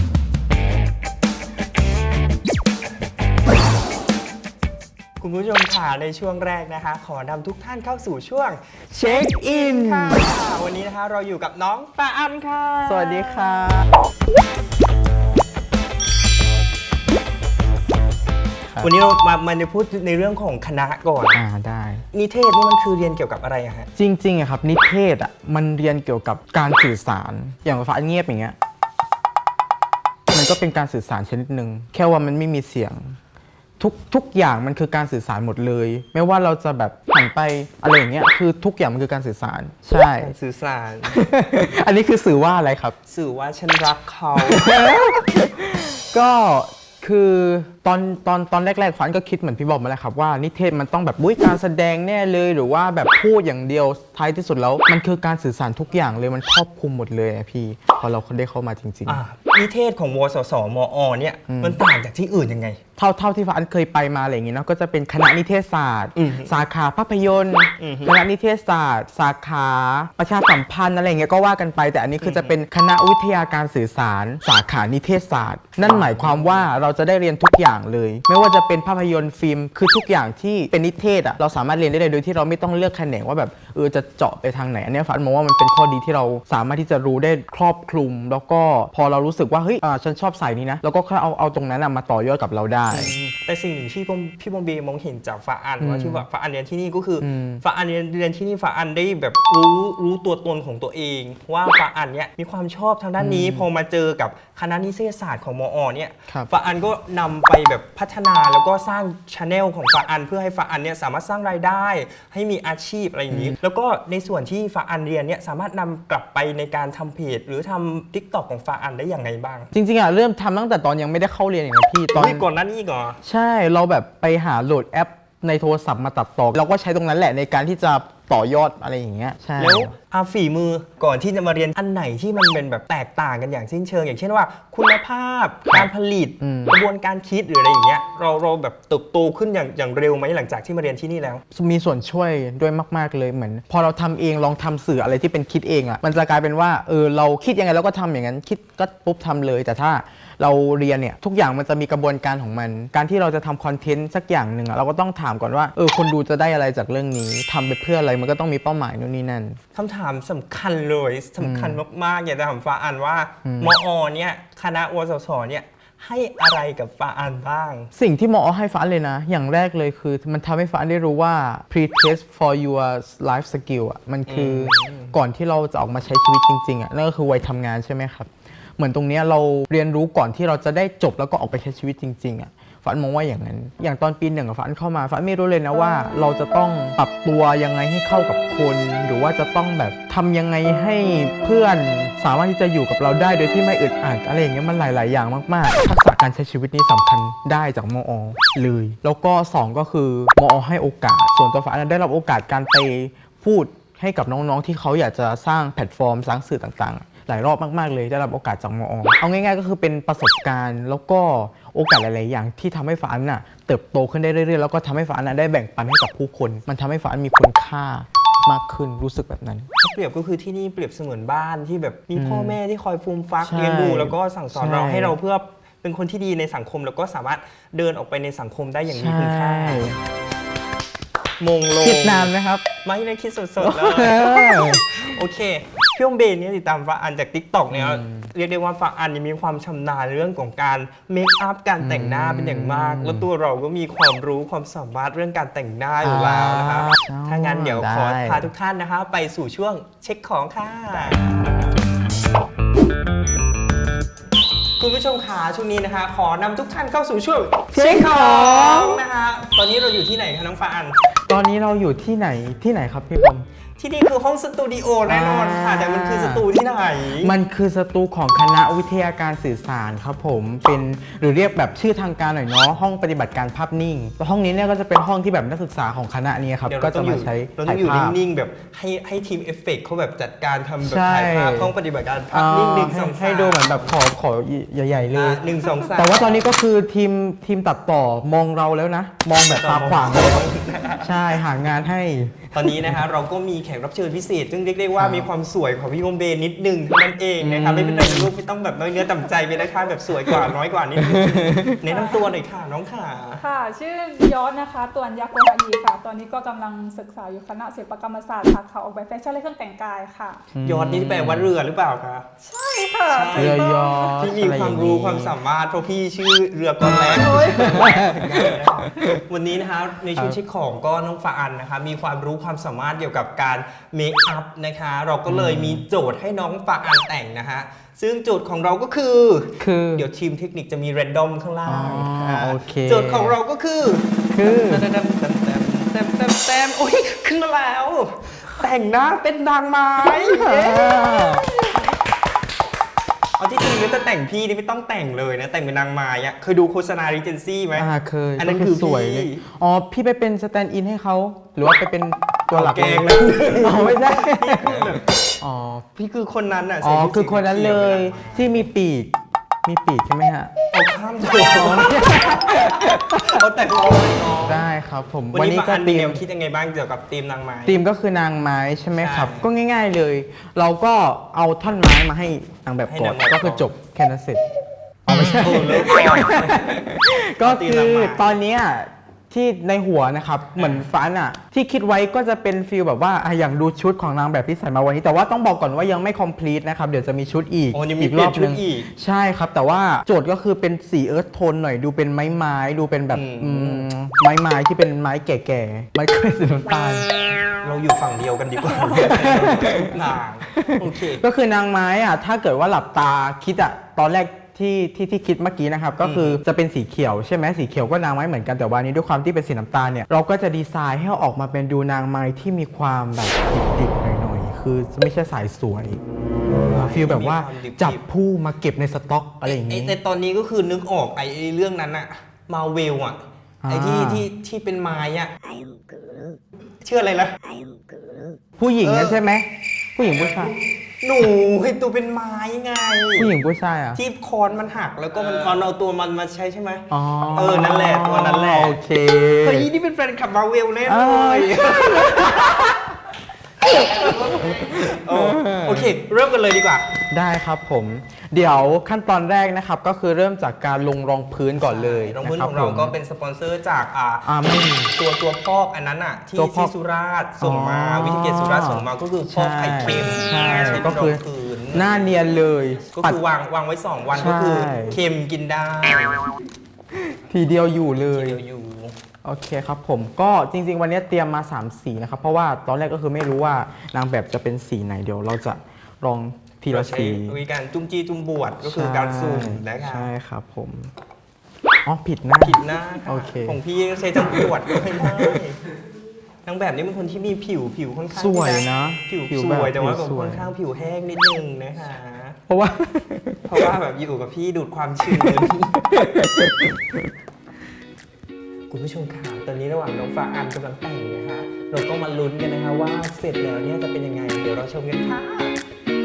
คุณผู้ชมค่ะในช่วงแรกนะคะ ขอนำทุกท่านเข้าสู่ช่วงเช็คอินค่ะ วันนี้นะคะเราอยู่กับน้องปาอันค่ะ สวัสดีค่ะ ครับ วันนี้เรามามาในพูดในเรื่องของคณะก่อน อ่าได้ นิเทศนี่มันคือเรียนเกี่ยวกับอะไรอะฮะ จริงๆอะครับนิเทศอะมันเรียนเกี่ยวกับการสื่อสารอย่างภาษาเงียบอย่างเงี้ยมันก็เป็นการสื่อสารชนิดหนึ่งแค่ว่ามันไม่มีเสียง ทุกทุกอย่างมันคือการสื่อสารหมดเลย ไม่ว่าเราจะแบบหันไปอะไรอย่างเงี้ยคือทุกอย่างมันคือการสื่อสารใช่ การ สื่อสาร อันนี้คือสื่อว่าอะไรครับ สื่อว่าฉันรักเขา ก็คือ ตอนตอนตอนแรกๆฟันก็คิดเหมือนพี่บอกมาแหล้วครับว่านิเทศมันต้องแบบบุ้ยการแสดงแน่เลย หรือว่าแบบพูดอย่างเดียวท้ายที่สุดแล้ว มันคือการสื่อสารทุกอย่างเลยมันครอบคลุมหมดเลยอะพี่ พอเราได้เข้ามาจริงอ่านิเทศของวสสมอเนี่ยมันต่างจากที่อื่นยังไงๆเท่าเท่าที่ฟันเคยไปมาอะไรอย่างงี้เนาะก็จะเป็นคณะนิเทศศาสตร์ อืมสาขาภาพยนตร์ อืมคณะนิเทศศาสตร์ สาขาประชาสัมพันธ์อะไรอย่างเงี้ยก็ว่ากันไป แต่อันนี้คือจะเป็นคณะวิทยาการสื่อสาร สาขานิเทศศาสตร์ นั่นหมายความว่าเราจะได้เรียนทุกอย่างเลย ไม่ว่าจะเป็นภาพยนตร์ฟิล์ม คือทุกอย่างที่เป็นนิเทศอะเราสามารถเรียนได้เลยโดยที่เราไม่ต้องเลือกแขนงว่าแบบเออจะเจาะไปทางไหนอันเนี้ยฟันมองว่ามันเป็นข้อดีที่เราสามารถที่จะรู้ได้ครอบคลุม แล้วก็พอเรารู้สึกว่าเฮ้ยอ่าฉันชอบสายนี้นะเราก็แค่เอาเอาตรงนั้นอะมาต่อยอดกับเราได้ แต่สิ่งหนึ่งที่ผมพี่บอมเบย์มองเห็นจากฝาอันอืมว่าที่ว่าฝาอันเรียนที่นี่ก็คืออมฝาอันเรียนเรียนที่นี่ฝาอันได้แบบรู้รู้ตัวตนของตัวเอง ว่าฝาอันเนี่ยมีความชอบทางด้านนี้พอมาเจอกับคณะนิเทศศาสตร์ของมอเนี่ยครับฝาอันก็นำไปแบบพัฒนาแล้วก็สร้างชาแนลของฝาอัน เพื่อให้ฝาอันเนี่ยสามารถสร้างรายได้ ให้มีอาชีพอะไรอย่างนี้ แล้วก็ในส่วนที่ฝาอันเรียนเนี่ยสามารถนำกลับไปในการทำเพจหรือทำทิกตอกของฝาอันได้อย่างไรบ้างจริงๆอะเริ่มทำตั้งแต่ตอนยังไม่ได้เข้าเรียนอย่างนี้พี่ตอน นี่ก่อนหน้านี้อีก่อน ใช่เราแบบไปหาโหลดแอปในโทรศัพท์มาตัดต่อ เราก็ใช้ตรงนั้นแหละในการที่จะ ต่อยอดอะไรอย่างเงี้ยใช่ แล้วอาฝีมือก่อนที่จะมาเรียนอันไหนที่มันเป็นแบบแตกต่างกันอย่างสิ้นเชิง อย่างเช่นว่า คุณภาพการผลิตอืม กระบวนการคิดหรืออะไรอย่างเงี้ยเราเราแบบเติบโตขึ้นอย่างอย่างเร็วไหมหลังจากที่มาเรียนที่นี่แล้ว มีส่วนช่วยด้วยมาก ๆ เลยเหมือน พอเราทำเองลองทำสื่ออะไรที่เป็นคิดเองอะ่ะมันจะกลายเป็นว่าเออเราคิดยังไงเราก็ทำอย่างนั้นคิดก็ปุ๊บทำเลย แต่ถ้า เราเรียนเนี่ยทุกอย่างมันจะมีกระบวนการของมัน การที่เราจะทำคอนเทนต์สักอย่างหนึ่งอะเราก็ต้องถามก่อนว่าเออคนดูจะได้อะไรจากเรื่องนี้ทำไปเพื่ออะไรมันก็ต้องมีเป้าหมายนู่นนี่นั่น คำถามสำคัญเลยสำคัญมากๆ อยากจะถามฟ้าอันว่าอืม มอเนี่ยคณะวสสเนี่ยให้อะไรกับฟ้าอันบ้าง สิ่งที่หมอให้ฟ้าเลยนะ อย่างแรกเลยคือมันทำให้ฟ้าได้รู้ว่า pre-test for your life skill อะมันคืออก่อนที่เราจะออกมาใช้ชีวิตจริง ๆ อะนั่นก็คือวัยทำงานใช่ไหมครับ เหมือนตรงเนี้ยเราเรียนรู้ก่อนที่เราจะได้จบแล้วก็ออกไปใช้ชีวิตจริงๆอะฝันมองว่าอย่างนั้น อย่างตอนปีหนึ่งฝันเข้ามาฝันไม่รู้เลยนะว่า เราจะต้องปรับตัวยังไงให้เข้ากับคน หรือว่าจะต้องแบบทำยังไงให้เพื่อนสามารถที่จะอยู่กับเราได้โดยที่ไม่อึดอัดอะไรอย่างเงี้ยมันหลาย ๆ อย่างมากๆทักษะการใช้ชีวิตนี้สำคัญได้จากมอเลย แล้วก็สองก็คือมอให้โอกาส ส่วนตัวฝันได้รับโอกาสการไปพูดให้กับน้อง ๆ ที่เขาอยากจะสร้างแพลตฟอร์มสร้างสื่อต่าง ๆ หลายรอบมาก ๆ เลยได้รับโอกาสจากมอเอาง่าย ๆ ก็คือเป็นประสบการณ์ แล้วก็โอกาสหลาย ๆ อย่างที่ทำให้ฟ้าอันน่ะเติบโตขึ้นได้เรื่อย ๆ แล้วก็ทำให้ฟ้าอันน่ะได้แบ่งปันให้กับผู้คน มันทำให้ฟ้าอันมีคุณค่ามากขึ้นรู้สึกแบบนั้นถ้าเปรียบก็คือที่นี่เปรียบเสมือนบ้านที่แบบมีพ่อแม่ที่คอยฟูมฟักใช่เลี้ยงดูแล้วก็สั่งสอนใช่เราให้เราเพื่อเป็นคนที่ดีในสังคมแล้วก็สามารถเดินออกไปในสังคมได้อย่างมีคุณค่ามงลงคิดนานไหมครับ ไม่ได้คิดสดๆเลย โอเค พี่องเบนเนี่ยติดตามฟาอันจากทิกตอกเนี่ยเรียกได้ว่าฟาอันเนี่ยมีความชำนาญเรื่องของการเมคอัพการแต่งหน้าเป็นอย่างมากแล้วตัวเราก็มีความรู้ความสามารถเรื่องการแต่งหน้าอยู่แล้วนะครับอ่าถ้างั้นเดี๋ยวขอได้พาทุกท่านนะคะ ไปสู่ช่วงเช็คของค่ะ คุณผู้ชมขาช่วงนี้นะคะ ขอนำทุกท่านเข้าสู่ช่วงเช็คของนะคะ ตอนนี้เราอยู่ที่ไหนคะน้องฟาอันตอนนี้เราอยู่ที่ไหนที่ไหนครับพี่บอม ที่นี่คือห้องสตูดิโอแน่นอนค่ะอ่าแต่มันคือสตูที่ไหน มันคือสตูของคณะวิทยาการสื่อสารครับผมเป็นหรือเรียกแบบชื่อทางการหน่อยเนาะห้องปฏิบัติการภาพนิ่งห้องนี้เนี่ยก็จะเป็นห้องที่แบบนักศึกษาของคณะนี้ครับเดี๋ยวก็เราจะต้องอมายู่ใช้เราต้ถ่าอยงอยู่ภาพ นิ่งๆแบบให้ให้ทีมเอฟเฟกต์เขาแบบจัดการทำแบบใช่ ถ่ายภาพห้องปฏิบัติการภาพนิ่งหนึ่งสองให้ดูเหมือนแบบขอขอใหญ่ๆเลย อะหนึ่งสองสามแต่ว่าตอนนี้ก็คือทีมทีมตัดต่อมองเราแล้วนะ มองแบบตาขวางเลยใช่หางานให้ตอนนี้นะคะเราก็มีแขกรับเชิญพิเศษ ซึ่งเรียกได้ว่าครับมีความสวยของพี่โมเบนนิดนึงเท่านั้นเองนะคะอืมไม่เป็นไรนะลูกไม่ต้องแบบน้อยเนื้อต่ำใจไปนะคะแบบสวยกว่าน้อยกว่านิดนึงแนะนำตัวหน่อยค่ะน้องค่ะ ค่ะ ชื่อยอดนะคะตัวนยักษ์โกหอีค่ะ ตอนนี้ก็กำลังศึกษาอยู่คณะศิลปกรรมศาสตร์สาขาออกแบบแฟชั่นและเครื่องแต่งกายค่ะ ยอดนี่แปลว่าเรือหรือเปล่าคะ ใช่ค่ะใช่ เรือยอชที่มีอะไรคอวามย่งรู้นี้ความสามารถเพราะพี่ชื่อเรือก้อนแรงโอ้ยวันนี้นะคะในชุดครับเช็คของก็น้องฟาอันนะคะ มีความรู้ความสามารถเกี่ยวกับการเมคอัพนะคะ เราก็เลยมีโจทย์ให้น้องฟาอันแต่งนะคะซึ่งโจทย์ของเราก็คือ คือเดี๋ยวทีมเทคนิคจะมีแรนดอมข้างล่างอ๋อโอเค โจทย์ของเราก็คือคือเต็มเต็มเต็มเต็มเต็มเต็มเต็มโอ้ยขึ้นมาแล้ว แต่งหน้าเป็นนางไม้เย้เอาที่จริงแล้วจะแต่งพี่นี่ไม่ต้องแต่งเลยนะ แต่งเป็นนางไม้อะเคยดูโฆษณารีเจนซี่ไหมอ่าเคยอันนั้นก็คือสวยเลยพี่อ๋อพี่ไปเป็นสแตนด์อินให้เขาหรือว่าไปเป็น ตัวหลักแกงนะอ๋อไม่ได้อ๋อพี่คือคนนั้นอะอ๋อใส่ชุดคือคนนั้นเลยสีที่มีปีก มีปีกใช่ไหมฮะเขียวเอาข้ามโจทย์เอาแต่งตัวน้องได้ครับผมวันนี้ก็ก็ตีเตรียมมคิดยังไงบ้างเกี่ยวกับธีมนางไม้ตีมก็คือนางไม้ใช่ไหมครับใช่ก็ง่าย ๆเลย เราก็เอาท่อนไม้มาให้นางแบบให้ก่อนนางแบบก็คือจบแค่นั้นเสร็จอ๋อไม่ใช่โอ้เลิกก่อนก็ตีคืนางอไม้ตอนเนี้ย ที่ในหัวนะครับเหมือนฟันอะที่คิดไว้ก็จะเป็นฟิลแบบว่าอะอย่างดูชุดของนางแบบที่ใส่มาวันนี้ แต่ว่าต้องบอกก่อนว่ายังไม่ complete นะครับเดี๋ยวจะมีชุดอีกโอ้ยังมีรอบเปลี่ยนชุดนึงอีก ใช่ครับ แต่ว่าโจทย์ก็คือเป็นสีเอิร์ธโทนหน่อยดูเป็นไม้ไม้ๆดูเป็นแบบอืมอืมไม้ไม้ที่เป็นไม้แก่ๆไม้เคยสีน้ำตาลเราอยู่ฝั่งเดียวกันดีกว่า นางโอเค ก็คือนางไม้อะถ้าเกิดว่าหลับตาคิดอะตอนแรก ที่ที่ที่คิดเมื่อกี้นะครับก็คือจะเป็นสีเขียวใช่ไหมสีเขียวก็นางไม้เหมือนกันแต่ว่านี้ด้วยความที่เป็นสีน้ำตาลเนี่ยเราก็จะดีไซน์ให้ออกมาเป็นดูนางไม้ที่มีความแบบดิบๆหน่อยๆคือไม่ใช่สายสวยฟีลแบบว่ามีความดิบๆจับผู้มาเก็บในสต็อกอะไรอย่างไอ้นี้แต่ตอนนี้ก็คือนึกออกไอ้ไอ้เรื่องนั้นอะมาเวลอะไอ้ที่อ่าที่ที่เป็นไม้อะชื่ออะไรนะผู้หญิงเอนั่อนใช่ไหมผู้หญิงผู้ชาย หนูไอ้ตัวเป็นไม้ไง ผู้หญิงผู้ชายอะ ที่คอนมันหักแล้วก็มันเอาเอาตัวมันมาใช้ใช่ไหมอ๋อเออ นั่นแหละตัวนั้นแหละโอเค เฮ้ยนี่เป็นแฟนคลับมาเวลแน่เลเอ้ย ย โอ้โอเค เริ่มกันเลยดีกว่า ได้ครับผม เดี๋ยวขั้นตอนแรกนะครับ ก็คือเริ่มจากการลงรองพื้นก่อนเลยรองพื้นนะคขบองเราผมก็เป็นสปอนเซอร์จากอ่าอ่าไม่มี ตัวตัวพอกอันนั้นอะที่ตัวพอกที่สุราษฎร์ส่งมาอ๋อ วิธีเกตสุราษฎร์ส่งมาก็คือพอกไข่เค็มใช่ใช้ก็เป็นรคือองพื้น หน้าเนียนเลย ก็ปัดคือวางวางไว้ 2 วันใช่ ก็คือเค็มกินได้ทีเดียวอยู่เลย เดียวอยู่ โอเคครับผมก็จริง ๆ วันนี้เตรียมมา 3 สีนะครับ เพราะว่าตอนแรกก็คือไม่รู้ว่านางแบบจะเป็นสีไหนเดี๋ยว เราจะลองทีเราละใช้สีวิธีการจุ้มจี้จุ้มบวดก็คือการสุ่มนะคะใช่ครับผมอ๋อผิดหน้า ผิดหน้าค่ะโอเค ของพี่ใช้จำบวดก็ไม่ได้นางแบบนี้เป็นคนที่มีผิวผิวค่อนข้างสวยที่จนะ ผิวผิวสแบบวยแต่ว่าผิแบบวสวยค่อนข้างผิวแห้งนิดนึงนะคะ เพราะว่า เพราะว่าแบบอยู่กับพี่ดูดความชื้น คุณผู้ชมค่ะตอนนี้ระหว่างน้องฟ้าอันกำลังแต่งนะคะ เราก็มาลุ้นกันนะคะว่าเสร็จแล้วเนี่ยจะเป็นยังไง เดี๋ยวเราชมกันค่ะ